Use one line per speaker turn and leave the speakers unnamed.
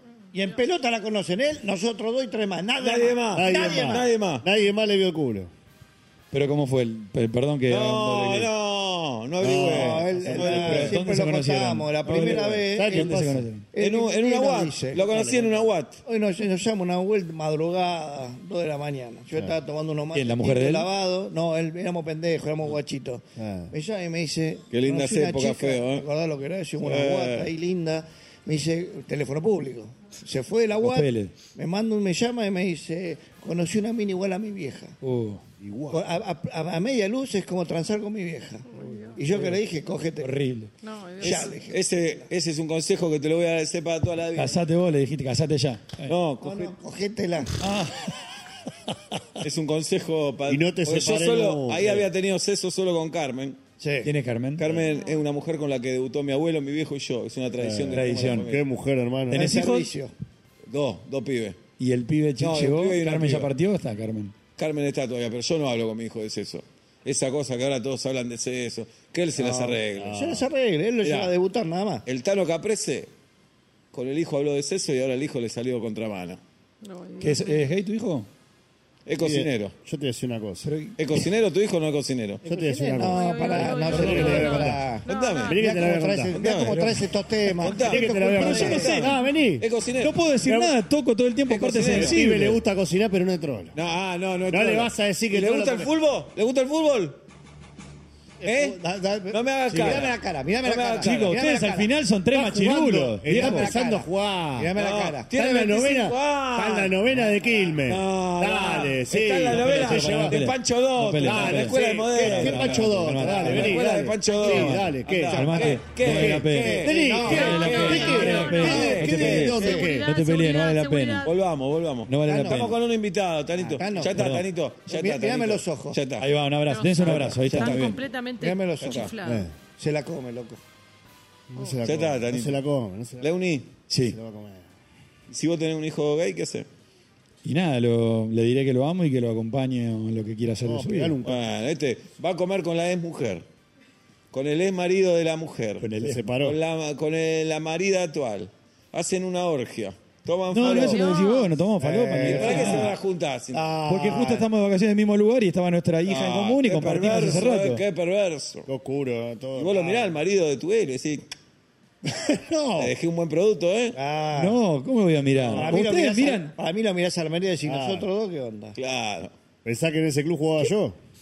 Y en pelota la ¿eh? conocen él, nosotros dos y tres más. Nada
Nadie más.
Nadie más.
Nadie más.
Nadie más le vio el culo.
Pero ¿cómo fue? el- pe- Perdón que...
No, no, no averigüé.
No, él- él-
No averigüé.
¿dónde
siempre
se
lo
conocieron?
contamos. La
No,
primera
no,
vez.
¿sabes
él
dónde se
pasa-
conocieron?
Eh,
él-
En, un- en
él
una
nos
UAT.
dice.
Lo conocí en una UAT.
Hoy nos, nos llama una vuelta madrugada, 2 de la mañana. Yo
Ah.
estaba tomando unos mates.
¿Quién, la mujer de él?
Lavado. No, él, éramos pendejos, éramos guachitos.
Ah.
Me llama y me dice...
Qué linda
"Conocí una
época,
chica,
feo, ¿eh?
¿te acordás lo que era? Hicimos una
Eh.
guata ahí linda. Me dice, teléfono público. Se fue de la UAT,
Papeles.
me manda un, me llama y me dice, conocí una mina igual a mi vieja.
Uh,
A, a- a- a media luz es como transar con mi vieja. y yo que le dije, cógete.
horrible.
No, es-
Ya, le dije.
Ese, ese es un consejo que te lo voy a decir para toda la vida.
Casate vos, le dijiste, casate ya. Eh,
No,
No,
coge-
no, cógetela.
es un consejo para.
Y no te
Porque yo
separé
solo,
nunca.
Ahí había tenido sexo solo con Carmen.
Sí.
¿Quién es Carmen?
Carmen es una mujer con la que debutó mi abuelo, mi viejo y yo. Es una tradición.
Eh,
que tenemos en la
tradición.
familia.
Qué mujer, hermano.
¿Tenés
Al
hijos?
servicio.
Dos, dos pibes.
¿Y el pibe che-
No, el
llegó?
pibe y una
¿Carmen ya
piba.
partió? ¿Está Carmen?
Carmen está todavía, pero yo no hablo con mi hijo de sexo. Esa cosa que ahora todos hablan de sexo, que él se las arregla.
Yo las arreglé, él lo
Mirá.
lleva a debutar nada más.
El Tano Caprese con el hijo habló de sexo y ahora el hijo le salió contramano.
no,
¿Qué es, ¿Es gay tu hijo?
Es
Mire,
cocinero.
Yo te voy a decir una cosa. Yo
¿Es cocinero tu hijo o no es cocinero?
te voy a decir una cosa.
No,
no,
pará, no,
no, no,
se
no,
le
no,
debe
no,
contar.
no,
Contame.
no.
Vení que
Mirá
te la voy a
cómo traes-
contar.
mirá cómo
Contame.
traes estos temas.
Contame.
Mirá
Mirá que te la voy a
culpa
contar.
de-
Yo no sé.
Ah, vení.
Es cocinero.
No puedo decir
Pero-
nada, toco todo el tiempo,
Es
aparte es
cocinero.
El pibe le
sensible.
gusta cocinar, pero no es trono.
No, ah, no, no. es
No le
trola.
vas a decir que
¿Y ¿Le
trola
gusta el
porque-
fútbol? ¿Le gusta el fútbol? ¿Eh?
Da- da-
No me hagas
Sí,
cara.
Mirame la cara, mirame
No
la
me
cara.
hagas
Chicos,
cara.
mirame
ustedes
la
al
cara.
final son tres machirulos.
Está
Mirá la
empezando a
cara.
jugar.
Mirame la
No,
cara.
tiene
Está en la
25
novena.
años.
Está en la novena de Quilmes.
No,
Dale,
no.
sí.
Está en la
pero
novela
te lleva-
de
pelea.
Pancho Dotto.
No pelea, no
la
pelea.
escuela de
Sí,
modelo.
¿Qué
no,
Pancho
no,
Dota?
no,
Dale,
no,
vení.
no, no,
dale.
de Pancho Dota.
Sí, dale, ¿qué?
Andá.
Calmate.
¿Qué?
No vale la pena.
¿Qué?
Vení,
No,
¿qué?
vale la pena.
¿Qué? ¿Qué?
No vale la pena.
¿Qué? ¿Qué?
¿Qué?
¿Qué?
¿Dónde?
¿Dónde?
Seguridad,
No te pelees, no vale la
seguridad,
pena.
Volvamos, volvamos.
No vale la
Ah, no,
pena.
Vamos con un invitado, Tanito.
Ah, Tano.
ya está,
Perdón.
Tanito. Ya
Mi-
está,
mirame
Tanito.
los ojos.
Ya está.
Ahí va, un abrazo. Dense un abrazo. Ahí está,
Están
está bien.
completamente
Mirame los ojos.
chiflados.
Eh.
Se la come, loco.
No se la
Ya está,
come, no
Tanito.
se la come, no se la-
Leoní,
Sí.
se la va a comer.
si vos tenés un hijo gay, ¿qué haces?
Y nada, lo- le diré que lo amo y que lo acompañe en lo que quiera hacer de
Vamos
su
a
vida.
pegarle un c-
Bueno, este va a comer con la ex mujer, con el ex marido de la mujer,
Con el- Se separó.
con la, con el- la marida actual. Hacen una orgia, toman
No, no,
falopa.
eso lo decís vos, no tomamos falopa. ni
¿Y
nada.
para Eh, qué se van a juntar? si no?
Porque justo estamos de vacaciones en el mismo lugar y estaba nuestra hija Ah, en
Ah,
común y
qué
compartimos
perverso,
ese
eh,
rato.
Qué perverso.
Qué oscuro, eh, todo.
Y vos lo mirás al marido de tu ex y le decís,
No.
te dejé un buen producto, ¿eh?
Ah,
No, ¿cómo voy a
Para
mirar?
mí, lo
Ustedes
mirás al-
miran.
para mí lo mirás al marido y decís,
Ah.
nosotros dos, ¿qué onda?
Claro.
Pensá que en ese club jugaba yo.